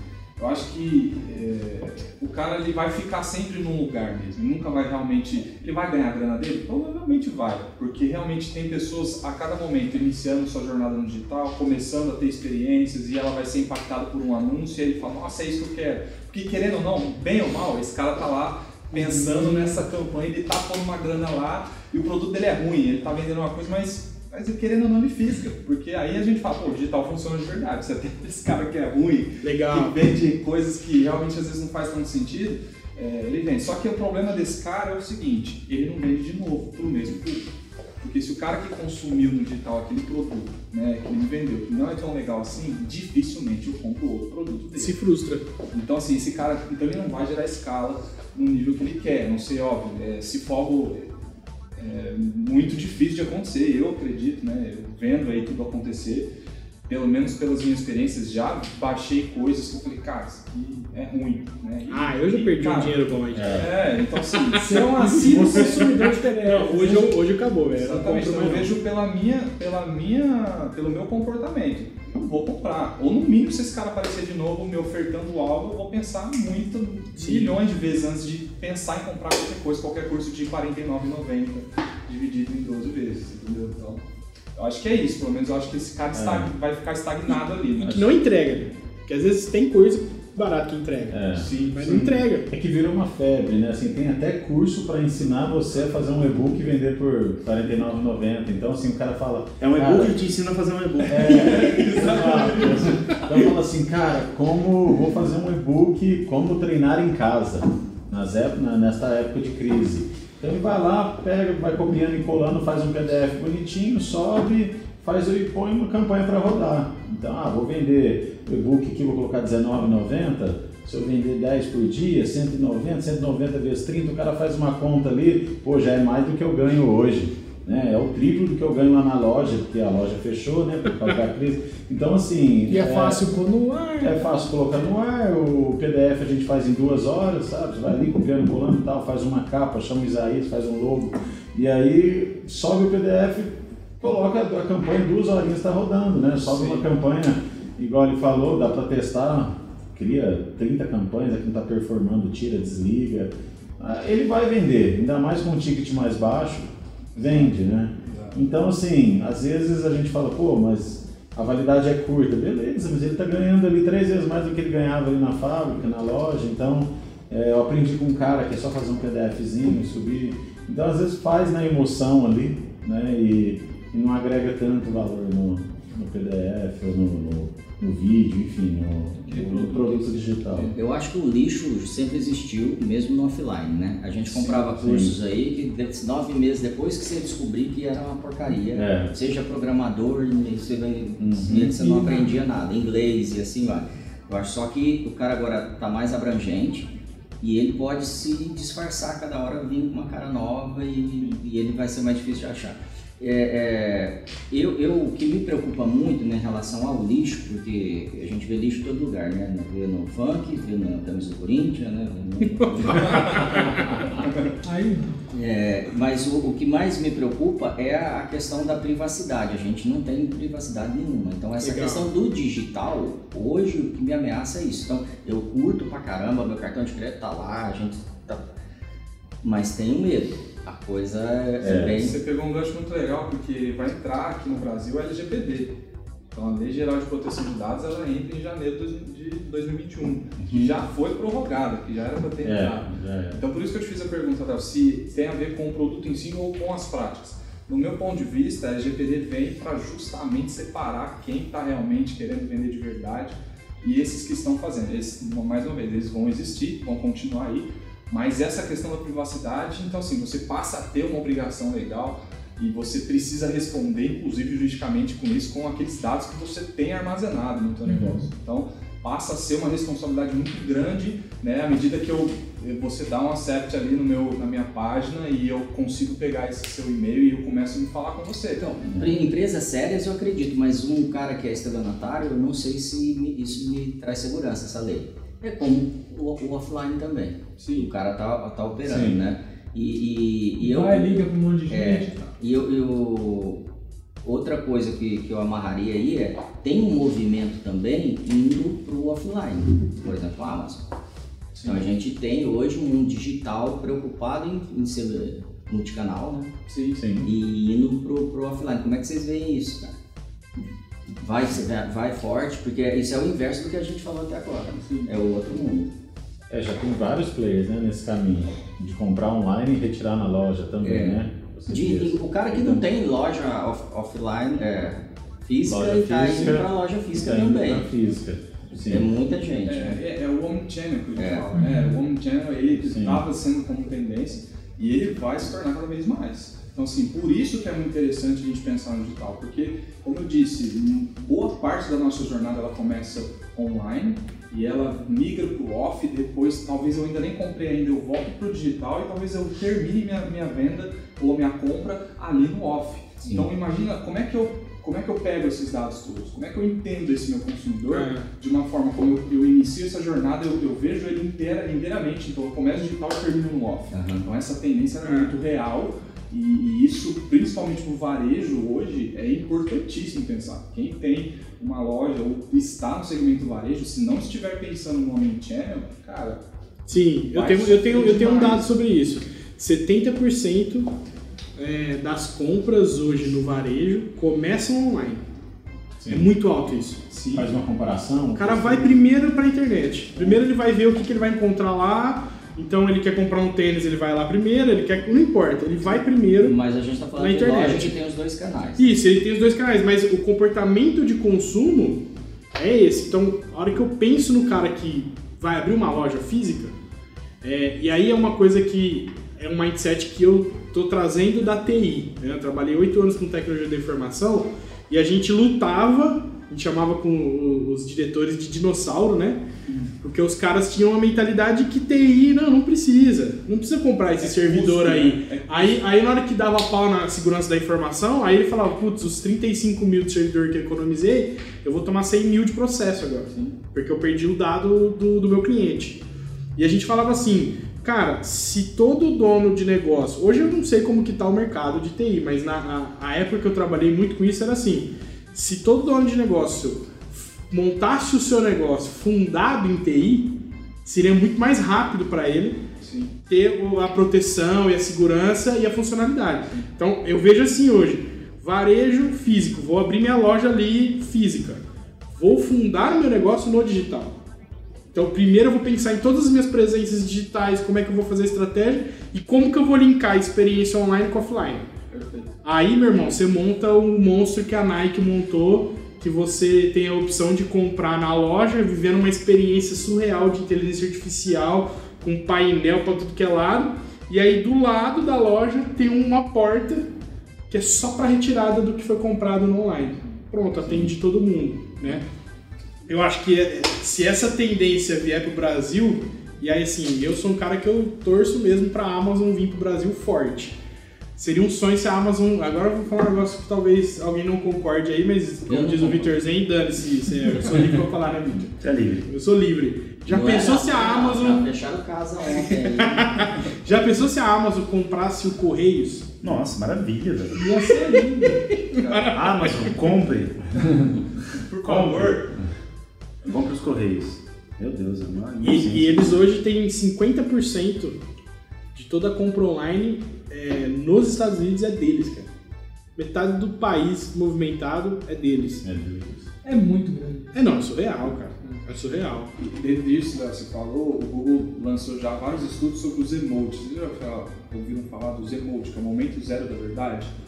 Eu acho que é, o cara ele vai ficar sempre num lugar mesmo, nunca vai realmente. Ele vai ganhar a grana dele? Provavelmente vai, porque realmente tem pessoas a cada momento iniciando sua jornada no digital, começando a ter experiências e ela vai ser impactada por um anúncio e ele fala: Nossa, é isso que eu quero. Porque querendo ou não, bem ou mal, esse cara tá lá pensando nessa campanha, ele tá pondo uma grana lá e o produto dele é ruim, ele tá vendendo uma coisa, mas mas querendo ou não ele fisga, porque aí a gente fala, pô, o digital funciona de verdade. Você tem esse cara que é ruim, Legal. que vende coisas que realmente às vezes não faz tanto sentido, é, ele vende. Só que o problema desse cara é o seguinte, ele não vende de novo para o mesmo público. Porque se o cara que consumiu no digital aquele produto, né, que ele me vendeu, que não é tão legal assim, dificilmente eu compro outro produto dele. Se frustra. Então, assim, esse cara, então ele não vai gerar escala no nível que ele quer. Não sei, óbvio, é, se for algo é, muito difícil de acontecer, eu acredito, né? Vendo aí tudo acontecer, pelo menos pelas minhas experiências, já baixei coisas que eu falei, cara, isso aqui é ruim, né? E- Ah, eu já e, perdi cara, um dinheiro bom aí. É, então assim, Você é um assíduo consumidor de PDF. Não, hoje, eu- hoje acabou, velho. Eu Exatamente, então eu vejo pela minha, pela minha, pelo meu comportamento. Eu vou comprar. Ou no mínimo, se esse cara aparecer de novo me ofertando algo, eu vou pensar muito, Sim. milhões de vezes antes de pensar em comprar qualquer coisa, qualquer curso de R$ 49,90 dividido em 12 vezes, entendeu? Então, eu acho que é isso, pelo menos eu acho que esse cara está- vai ficar estagnado ali. Né? Que não entrega. Porque às vezes tem coisa barata que entrega. É. Sim, Mas sim. não entrega. É que virou uma febre, né? Assim, tem até curso para ensinar você a fazer um e-book e vender por R$ 49,90. Então, assim, o cara fala. É um e-book que te ensina a fazer um e-book. É, exato. Então fala assim, cara, como vou fazer um e-book como treinar em casa nas ép- na- nesta época de crise. Então ele vai lá, pega, vai copiando e colando, faz um PDF bonitinho, sobe, faz e põe uma campanha para rodar. Então, ah, vou vender e-book aqui, vou colocar R$19,90. Se eu vender 10 por dia, 190, 190 vezes 30, o cara faz uma conta ali, pô, já é mais do que eu ganho hoje. Né? É o triplo do que eu ganho lá na loja, porque a loja fechou, né? Por causa da crise. Então, assim. E é fácil pôr no ar. É fácil colocar no ar, o PDF a gente faz em duas horas, sabe? Você vai ali copiando, colando e tal, faz uma capa, chama o Isaías, faz um logo, e aí sobe o PDF, coloca a campanha em duas horinhas está rodando, né? Sobe uma campanha, igual ele falou, dá para testar, cria 30 campanhas, aqui não está performando, tira, desliga. Ah, Ele vai vender, ainda mais com um ticket mais baixo, vende, né? Então, assim, às vezes a gente fala, pô, mas a validade é curta. Beleza, mas ele está ganhando ali três vezes mais do que ele ganhava ali na fábrica, na loja. Então, é, eu aprendi com um cara que é só fazer um PDFzinho, subir. Então, às vezes faz na emoção ali, né? E, e não agrega tanto valor no, no PDF ou no, no, no vídeo, enfim, no, no produto digital. Eu acho que o lixo sempre existiu, mesmo no offline, né? A gente comprava sim. cursos aí que nove meses depois que você descobrir que era uma porcaria, É. seja programador, você, vai- Uhum. você não aprendia nada, inglês e assim vai. Eu acho só que o cara agora está mais abrangente e ele pode se disfarçar cada hora vir com uma cara nova e, e ele vai ser mais difícil de achar. É, é, eu, eu, o que me preocupa muito né, em relação ao lixo, porque a gente vê lixo em todo lugar, né? Vê no funk, vê na camisa do Corinthians, né? no- É, mas o, o que mais me preocupa é a a questão da privacidade. A gente não tem privacidade nenhuma. Então, essa Legal. questão do digital, hoje o que me ameaça é isso. Então, eu curto pra caramba, meu cartão de crédito tá lá, a gente tá. Mas tenho medo. A coisa é, É. bem. Você pegou um gancho muito legal, porque vai entrar aqui no Brasil a LGPD. Então, a Lei Geral de Proteção de Dados, ela entra em janeiro de 2021, que já foi prorrogada, que já era para ter É, entrado. é. Então, por isso que eu te fiz a pergunta, Adel, se tem a ver com o produto em si ou com as práticas. No meu ponto de vista, a LGPD vem para justamente separar quem está realmente querendo vender de verdade e esses que estão fazendo. Esses, mais uma vez, eles vão existir, vão continuar aí, mas essa questão da privacidade, então assim, você passa a ter uma obrigação legal e você precisa responder, inclusive juridicamente com isso, com aqueles dados que você tem armazenado no teu negócio. Então, passa a ser uma responsabilidade muito grande, né, à medida que eu você dá um accept ali no meu, na minha página e eu consigo pegar esse seu e-mail e eu começo a me falar com você. Então, em empresas sérias eu acredito, mas um cara que é estelionatário, eu não sei se isso me traz segurança, essa lei. É como o, o offline também. Sim. O cara tá, tá operando, Sim. né? E, e, e eu. vai, liga pra um monte de É, gente. E eu, eu, Outra coisa que, que eu amarraria aí é, tem um movimento também indo para o offline, por exemplo, a Amazon. Então a gente tem hoje um digital preocupado em, em ser multicanal, né? Sim, Sim. E indo pro, pro offline. Como é que vocês veem isso, cara? Vai, vai forte, porque isso é o inverso do que a gente falou até agora. É o outro mundo. É, já tem vários players né, nesse caminho. De comprar online e retirar na loja também, É. né? De- o cara que não tem loja off- offline, é, física, Loja e tá física, indo pra loja física Tá indo também. pra física. Sim. É muita gente. né? É, é, é o Omnichannel que a gente É. fala, né? O Omnichannel, ele estava sendo como tendência e ele vai se tornar cada vez mais. Então, assim, por isso que é muito interessante a gente pensar no digital, porque, como eu disse, boa parte da nossa jornada ela começa online e ela migra para o off, depois talvez eu ainda nem comprei ainda, eu volto para o digital e talvez eu termine minha, minha venda ou minha compra ali no off. Sim. Então, imagina como é que eu como é que eu pego esses dados todos? Como é que eu entendo esse meu consumidor É. de uma forma como eu, eu inicio essa jornada, eu, eu vejo ele inteira, inteiramente. Então eu começo digital e termino no off. Aham. Então essa tendência é muito real e, isso, principalmente no varejo hoje, é importantíssimo pensar. Quem tem uma loja ou está no segmento varejo, se não estiver pensando no omnichannel, cara, Sim, eu tenho, eu, tenho, eu tenho um dado sobre isso. 70% é, das compras hoje no varejo começam online. Sim. É muito alto isso. se Faz uma comparação. O cara vai primeiro para a internet. Primeiro ele vai ver o que, que ele vai encontrar lá. Então ele quer comprar um tênis, ele vai lá primeiro, ele quer. Não importa, ele vai primeiro. Mas a gente tá falando Na internet. loja que tem os dois canais. Isso, ele tem os dois canais, mas o comportamento de consumo é esse. Então, a hora que eu penso no cara que vai abrir uma loja física, é, e aí é uma coisa que é um mindset que eu tô trazendo da TI. né? Eu trabalhei oito anos com tecnologia da informação e a gente lutava, a gente chamava com os diretores de dinossauro, né? Porque os caras tinham uma mentalidade que TI, não, não precisa. Não precisa comprar esse É servidor custo, aí. né? É Aí, aí na hora que dava pau na segurança da informação, aí ele falava, putz, os 35 mil de servidor que eu economizei, eu vou tomar 100 mil de processo agora. Porque eu perdi o dado do, do meu cliente. E a gente falava assim, cara, se todo dono de negócio, hoje eu não sei como que tá o mercado de TI, mas na a, a época que eu trabalhei muito com isso era assim, se todo dono de negócio montasse o seu negócio fundado em TI, seria muito mais rápido para ele sim, ter a proteção e a segurança e a funcionalidade. Então eu vejo assim hoje, varejo físico, vou abrir minha loja ali física, vou fundar o meu negócio no digital. Então primeiro eu vou pensar em todas as minhas presenças digitais, como é que eu vou fazer a estratégia e como que eu vou linkar a experiência online com offline. perfeito. Aí, meu irmão, você monta o monstro que a Nike montou, que você tem a opção de comprar na loja, vivendo uma experiência surreal de inteligência artificial, com painel para tudo que é lado. E aí, do lado da loja, tem uma porta que é só para retirada do que foi comprado no online. Pronto, atende todo mundo, né? Eu acho que é- se essa tendência vier pro Brasil, e aí assim, eu sou um cara que eu torço mesmo pra Amazon vir pro Brasil forte. Seria um sonho se a Amazon. Agora eu vou falar um negócio que talvez alguém não concorde aí, mas como diz o. Vitor Zen, dane-se, se- eu sou livre pra falar, né, Vitor? Você é livre. Eu sou livre. Já Não pensou é, se a já- Amazon. Já fecharam casa ontem. aí. Já pensou se a Amazon comprasse o Correios? Nossa, maravilha, velho. Ia ser lindo. Amazon, compre. Por favor, Compre os Correios. Meu Deus, é uma E, e eles hoje têm 50% de toda a compra online é, nos Estados Unidos é deles, cara. Metade do país movimentado é deles. É, Deus. É muito grande. É não, é surreal, cara. É surreal. dentro disso, Léo, você falou, o Google lançou já vários estudos sobre os emotes. Vocês já ouviram falar dos emotes, que é o momento zero da verdade?